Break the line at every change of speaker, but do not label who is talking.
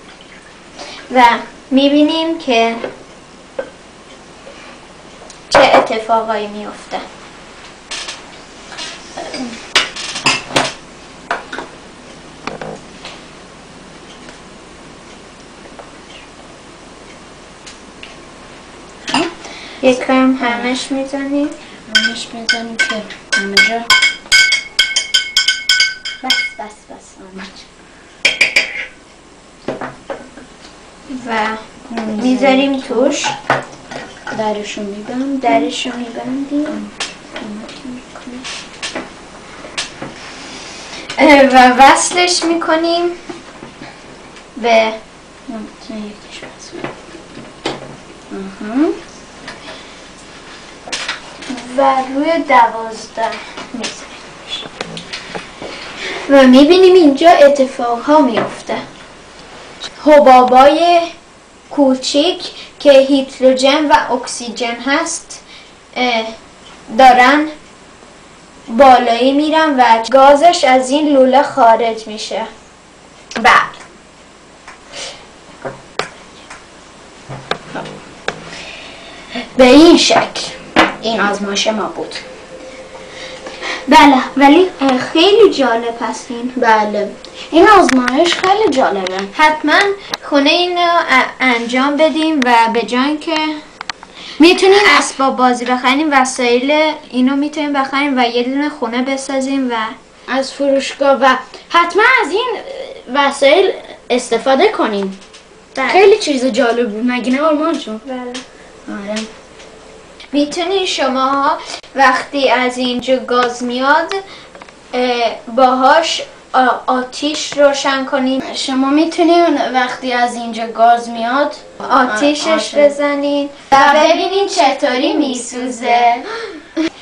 و می‌بینیم که اتفاقایی میفته یکم همش می‌زنیم
همش می‌زنیم که همه جا. بس بس بس آمد.
و می‌ذاریم توش.
درشو میبند
درش رو میبندیم و وصلش می‌کنیم به. و روی دوازده می‌زنیم و می‌بینیم اینجا اتفاق ها میفته حبابای کوچیک که هیدروژن و اکسیژن هست دارن بالایی میرن و گازش از این لوله خارج میشه. بله
به این شکل این آزمایش ما بود.
بله ولی خیلی جالب هستین
بله. این آزمایش خیلی جالبه.
حتما خونه اینو ا- انجام بدیم و به جای که می‌تونیم اسباب بازی بخریم وسایل اینو می‌تونیم بخریم و یه دونه خونه بسازیم و
از فروشگاه و حتما از این وسایل استفاده کنیم.
بله.
خیلی چیز جالب بود. مگه نه آرمان جون؟
بله.
آره.
می‌تونین شما وقتی از اینجا گاز میاد اه، باهاش آتیش روشن کنین
شما می‌تونید وقتی از اینجا گاز میاد
آتیشش. بزنین
و ببینین چطوری میسوزه.